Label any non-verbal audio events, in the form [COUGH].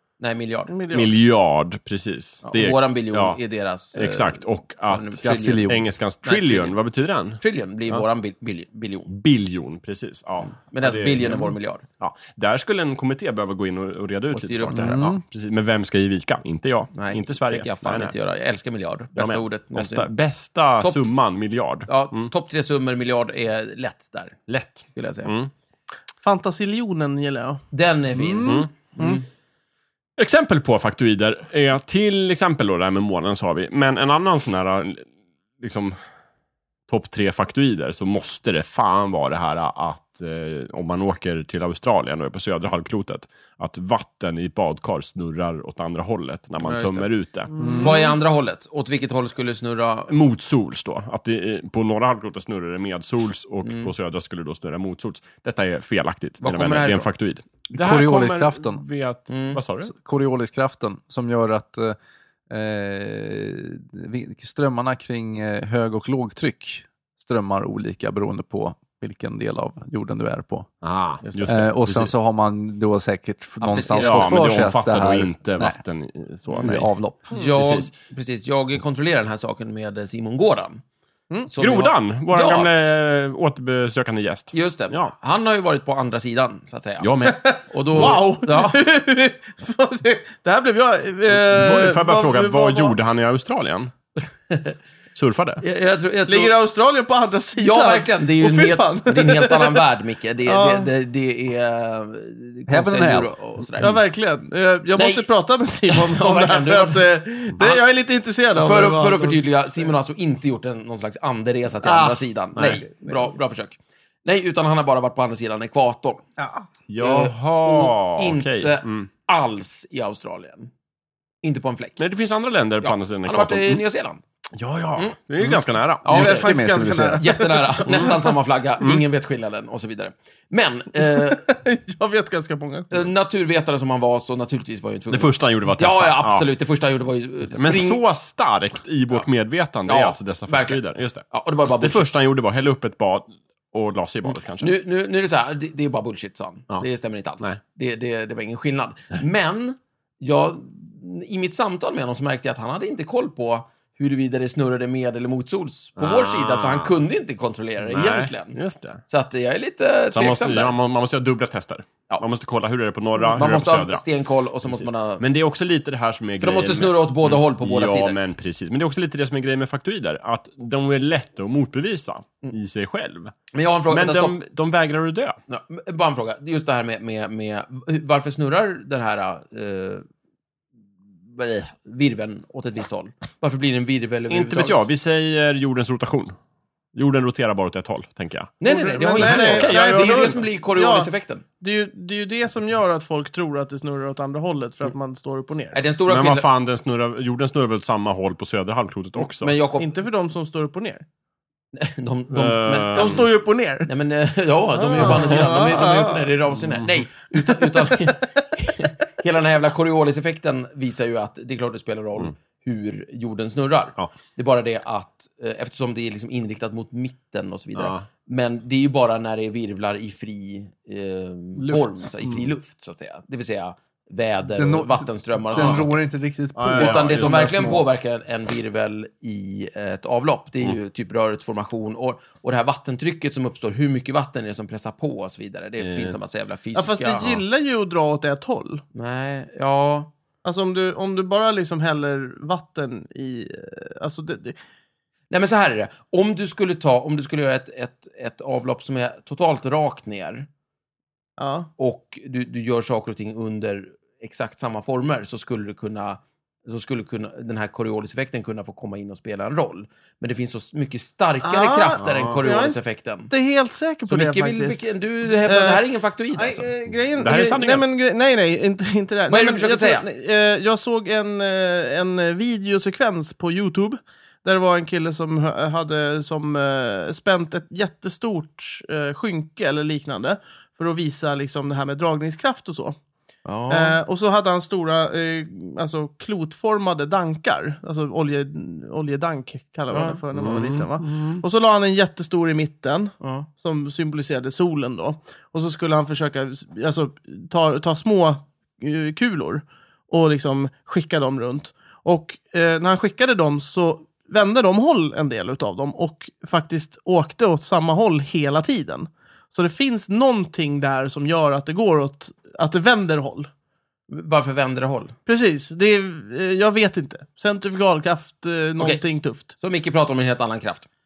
Nej, miljard. Miljard. Miljard, precis. Ja, det är, Våran biljon ja, är deras... eh, Exakt. Och att nu- trillion. engelskans Nej, trillion, trillion. vad betyder den? Trillion blir våran bil, bil, biljon. Biljon, precis. Ja. Medan Ja, det är- alltså billion är vår miljard. Ja, där skulle en kommitté behöva gå in och, och reda ut Och lite styra upp saker. det Mm. här. Ja, precis. Men vem ska ge vika? Inte jag. Nej, inte Sverige. Det kan jag fan Nej, nej. inte göra. Jag älskar miljard. Jag Bästa med. Mm. ordet någonsin. Bästa, bästa Topp. summan, miljard. Ja, topp tre summor miljard är lätt där, Lätt. vill jag säga. Mm. Fantasiljonen gillar jag. Den är fin. Mm. Exempel på faktoider är till exempel då det här med månen, så har vi. Men en annan sån här, liksom, topp tre faktoider så måste det fan vara det här att eh, om man åker till Australien och är på södra halvklotet, att vatten i ett badkar snurrar åt andra hållet när man Ja, just det. Mm. tömmer ut det. Vad är andra hållet? Åt vilket håll skulle snurra? mot sols då. Att det, är- på norra halvklotet snurrar det med sols och på södra skulle det då snurra mot sols. Detta är felaktigt. Var mina kommer vänner. det här det är en ifrån? faktoid. Mm. Det Corioliskraften. Vet, Vad sa du? Corioliskraften som gör att eh, eh, vi- strömmarna kring eh, hög och lågtryck strömmar olika beroende på vilken del av jorden du är på. Ah, just det. Eh, och sen Precis. så har man då säkert någonstans Ja, fått men för sig det att det omfattar här nog inte nej, vatten i- så. det Nej. är avlopp. Jag, Precis. precis. Jag kontrollerar den här saken med Simon Goran. Mm, Som vi har- Mm. Grodan, vår Ja. gamla eh, återbesökande gäst. Just det. Ja. Han har ju varit på andra sidan, så att säga. Jag med. Och då, Wow! Ja, [LAUGHS] det här blev jag... Eh, Får jag bara vad- fråga, vad, vad- gjorde han i Australien? Surfade? jag, jag tror, [LAUGHS] jag tror, Ligger Australien på andra sidan? Ja, verkligen. Det är ju Åh, en, fy helt, fan. det är en helt annan värld, Micke. Det, [LAUGHS] Ja. det, det, det är... eh, konstiga and djur hell. och- och sådär. [LAUGHS] Ja, verkligen. Eh, Jag måste Nej. prata med Simon [LAUGHS] Ja, om det här, verkligen. för att eh, det, jag är lite intresserad av För, det var. att- för att förtydliga, Simon har alltså inte gjort en, någon slags anderesa till Ah, andra sidan. Nej, Bra, bra försök. Nej, utan han har bara varit på andra sidan ekvatorn. Jaha, Och okej. inte Mm. alls i Australien. Inte på en fläck. Nej, det finns andra länder på Ja, andra sidan han har varit ekvatorn. Mm. i Nya Zeeland. Ja, ja. Det är ju ganska nära. Ja, Det är okej. faktiskt mer ganska civiliserat. Jättenära. Mm. Nästan samma flagga. Ingen vet skillnaden och så vidare. Men eh, nära. [LAUGHS] Jag vet ganska många. naturvetare som han var så naturligtvis var ju tvungen. Det första han gjorde var att ja, testa. ja, absolut. Det första han gjorde var ju... eh, Ja. Men spring- så starkt i vårt medvetande är Ja, alltså dessa verkligen. faktoider. Just det. Ja, och det var bara Det bullshit. första han gjorde var att hälla upp ett bad och la sig i badet kanske. Nu, nu, nu är det så här, det, det är bara bullshit, sa han. Ja. Det stämmer inte alls. Nej. Det, det, det var ingen skillnad. Men, jag, i mitt samtal med honom så märkte jag att han hade inte koll på huruvida det snurrade med eller mot sols på vår Ah. sida, så han kunde inte kontrollera det Nej, egentligen. Just det. Så att jag är lite Så man, tveksam måste, där. ja, man, man måste göra dubbla tester. Ja. Man måste kolla hur är det på norra, hur man måste är det på södra. ha stenkoll och så måste man ha... Men det är också lite det här som är För de måste snurra åt båda håll på båda ja, sidor. men precis. Men det är också lite det som är grejen med faktoider. Att de är lätta att motbevisa i sig själv. Men jag har en Mm. fråga. Men vänta, stopp. de, de vägrar att dö. Ja, men bara en fråga. Just det här med, med, med varför snurrar den här eh, vad är det? virveln åt ett visst håll? Varför blir det en virvel Inte vet jag. Vi säger jordens rotation. Jorden roterar bara åt ett håll, tänker jag. Nej, nej, nej. Det har Men- nej, inte med nej, det att göra. nej, Det är jag- det som blir Corioliseffekten. Det är, ju, det är ju det som gör att folk tror att det snurrar åt andra hållet, för att man står upp och ner. Nej, Den stora Men vad skillnaden... fan, den snurrar, jorden snurrar väl åt samma håll på södra halvklotet Mm. också? Men Jakob, Inte för de som står upp och ner. de... de, Eh, men, De står ju upp och ner. Nej men, eh, ja, de är ju på andra sidan. De är, de är uppe när det rör sig ner. Mm. Nej, utan, utan [LAUGHS] hela den här jävla Corioliseffekten visar ju att det är klart det spelar roll hur jorden snurrar. Mm. Ja. Det är bara det att, eh, eftersom det är liksom inriktat mot mitten och så vidare. Ja. Men det är ju bara när det virvlar i fri eh, form, så, i fri luft, så att säga. Det vill säga väder, Mm. Den och når- vattenströmmar och Den sådana rår inte riktigt på. Ja, ja, ja. utan det som just det. verkligen påverkar en virvel i eh, ett avlopp, det är ju typ rörets formation och, och det här vattentrycket som uppstår, hur mycket vatten är det som pressar på och så vidare. Det finns en massa jävla fysiska... Ja, fast det gillar ju att dra åt ett håll. Nej, ja... Alltså om du, om du bara liksom häller vatten i... eh, Alltså det, det, Nej, men så här är det. Om du skulle ta, om du skulle göra ett, ett, ett avlopp som är totalt rakt ner ja. och du, du gör saker och ting under exakt samma former så skulle du kunna så skulle kunna, den här Corioliseffekten kunna få komma in och spela en roll. Men det finns så mycket starkare Ah, krafter än ja. Corioliseffekten. Det är helt säker på Så det Micke vill, faktiskt. Micke, du hävdar det här är ingen faktoid Nej, alltså? eh, grejen, Det här är gre- sanningen. Nej, men, gre- nej, nej, inte, inte det här. Vad är det Nej, du men försöker jag, tror- nej, eh, jag såg en, eh, en videosekvens på YouTube där det var en kille som hö- hade som, eh, spänt ett jättestort eh, skynke eller liknande för att visa liksom, det här med dragningskraft och så. Eh, och så hade han stora eh, alltså, klotformade dankar. Alltså olje, oljedank kallar man Ja. Mm. det för när man var liten. Va? Och så la han en jättestor i mitten Ja. som symboliserade solen då. Och så skulle han försöka alltså, ta, ta små eh, kulor och liksom skicka dem runt. Och eh, när han skickade dem så vände de håll en del utav dem och faktiskt åkte åt samma håll hela tiden. Så det finns någonting där som gör att det går åt, att det vänder håll. Varför vänder det håll? Precis, det är, eh, jag vet inte. Centrifugalkraft, eh, någonting tufft. Så Micke pratar om en helt annan kraft.